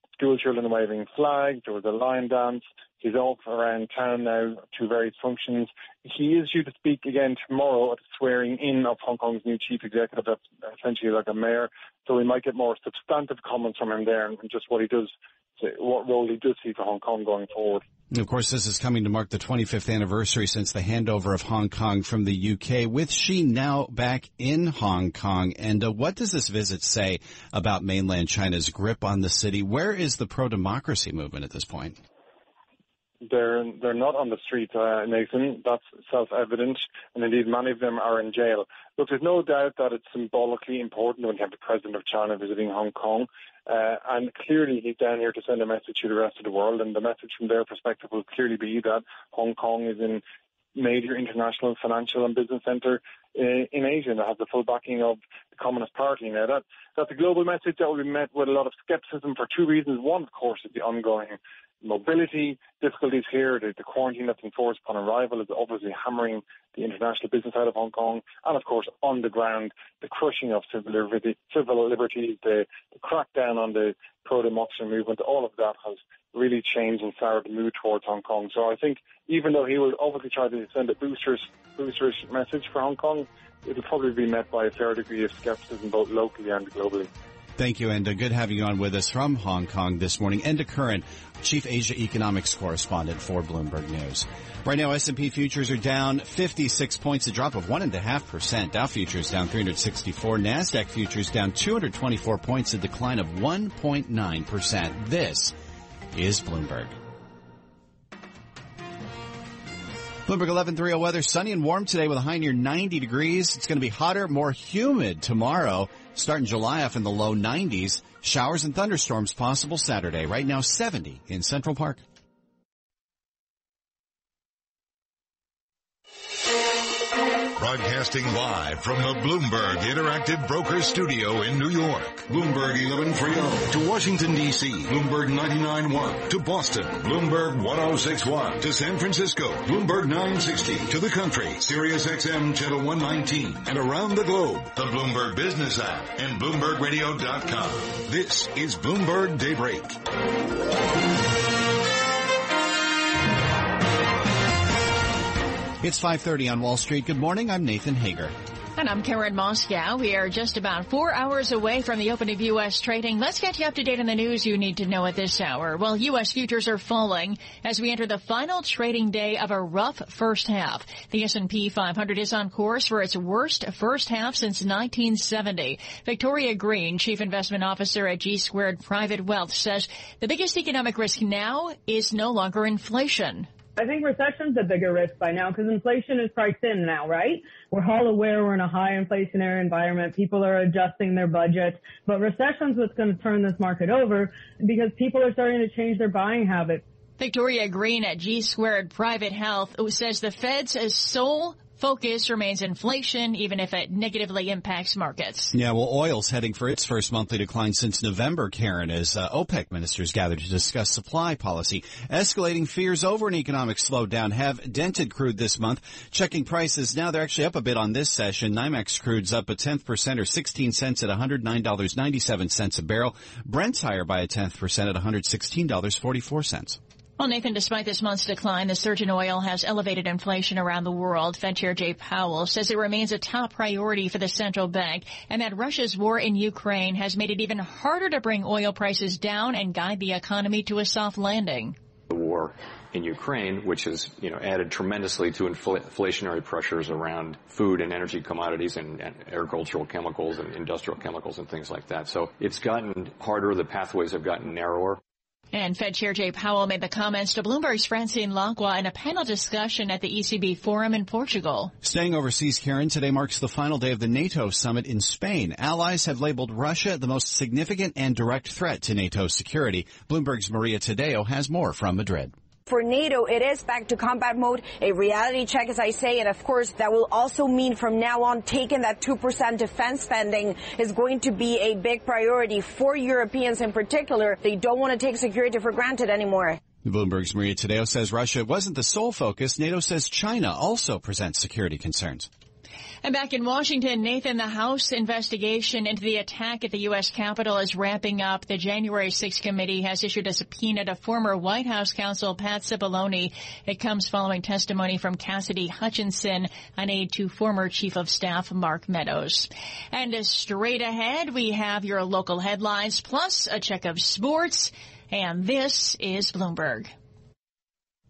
school children waving flags. There was a lion dance. He's off around town now to various functions. He is due to speak again tomorrow at the swearing in of Hong Kong's new chief executive. That's essentially like a mayor. So we might get more substantive comments from him there and just what he does, what role he does see for Hong Kong going forward. Of course, this is coming to mark the 25th anniversary since the handover of Hong Kong from the UK, with Xi now back in Hong Kong. And uh, what does this visit say about mainland China's grip on the city? Where is the pro-democracy movement at this point? They're they're not on the street, uh, Nathan. That's self-evident, and indeed many of them are in jail. Look, there's no doubt that it's symbolically important when you have the president of China visiting Hong Kong, uh, and clearly he's down here to send a message to the rest of the world. And the message from their perspective will clearly be that Hong Kong is in major international financial and business center. uh, in Asia that have the full backing of the Communist Party. Now that that's a global message that will be met with a lot of skepticism for two reasons. One, of course, is the ongoing mobility difficulties here. The, the quarantine that's enforced upon arrival is obviously hammering the international business out of Hong Kong. And of course, on the ground, the crushing of civil, liberty, civil liberties, the, the crackdown on the pro-democracy movement, all of that has really changed and soured the mood towards Hong Kong. So I think even though he will obviously try to send a boosters, boosters message for Hong Kong, it'll probably be met by a fair degree of skepticism both locally and globally. Thank you, Enda. Good having you on with us from Hong Kong this morning. Enda Curran, Chief Asia Economics Correspondent for Bloomberg News. Right now, S&P futures are down 56 points, a drop of 1.5%. Dow futures down 364. NASDAQ futures down 224 points, a decline of 1.9%. This is Bloomberg. Bloomberg 1130 weather, sunny and warm today with a high near 90 degrees. It's going to be hotter, more humid tomorrow, starting July off in the low 90s. Showers and thunderstorms possible Saturday. Right now 70 in Central Park. Broadcasting live from the Bloomberg Interactive Broker Studio in New York. Bloomberg 1130 to Washington, D.C. Bloomberg 99.1 to Boston. Bloomberg 1061 to San Francisco. Bloomberg 960 to the country. Sirius XM Channel 119 and around the globe. The Bloomberg Business app and BloombergRadio.com. This is Bloomberg Daybreak. It's 5.30 on Wall Street. Good morning. I'm Nathan Hager. And I'm Karen Moskow. We are just about four hours away from the open of U.S. trading. Let's get you up to date on the news you need to know at this hour. Well, U.S. futures are falling as we enter the final trading day of a rough first half. The S&P 500 is on course for its worst first half since 1970. Victoria Greene, Chief Investment Officer at G Squared Private Wealth, says the biggest economic risk now is no longer inflation. I think recession's a bigger risk by now because inflation is priced in now, right? We're all aware we're in a high inflationary environment. People are adjusting their budgets, but recession's what's going to turn this market over because people are starting to change their buying habits. Victoria Greene at G Squared Private Wealth says the Fed's sole focus remains inflation, even if it negatively impacts markets. Yeah, well, oil's heading for its first monthly decline since November, Karen, as uh, OPEC ministers gather to discuss supply policy. Escalating fears over an economic slowdown have dented crude this month. Checking prices now, they're actually up a bit on this session. NYMEX crude's up a tenth percent or 16 cents at $109.97 a barrel. Brent's higher by a tenth percent at $116.44. Well, Nathan, despite this month's decline, the surge in oil has elevated inflation around the world. Fed Chair Jay Powell says it remains a top priority for the central bank and that Russia's war in Ukraine has made it even harder to bring oil prices down and guide the economy to a soft landing. The war in Ukraine, which has you know added tremendously to infl- inflationary pressures around food and energy commodities and, and, agricultural chemicals and industrial chemicals and things like that. So it's gotten harder. The pathways have gotten narrower. And Fed Chair Jay Powell made the comments to Bloomberg's Francine Lacqua in a panel discussion at the ECB forum in Portugal. Staying overseas, Karen, today marks the final day of the NATO summit in Spain. Allies have labeled Russia the most significant and direct threat to NATO's security. Bloomberg's Maria Tadeo has more from Madrid for NATO, it is back to combat mode, a reality check, as I say. And of course, that will also mean from now on, taking that 2% defense spending is going to be a big priority for Europeans in particular. They don't want to take security for granted anymore. Bloomberg's Maria Tadeo says Russia wasn't the sole focus. NATO says China also presents security concerns. And back in Washington, Nathan, the House investigation into the attack at the U.S. Capitol is ramping up. The January 6th committee has issued a subpoena to former White House counsel Pat Cipollone. It comes following testimony from Cassidy Hutchinson, an aide to former Chief of Staff Mark Meadows. And straight ahead, we have your local headlines plus a check of sports. And this is Bloomberg.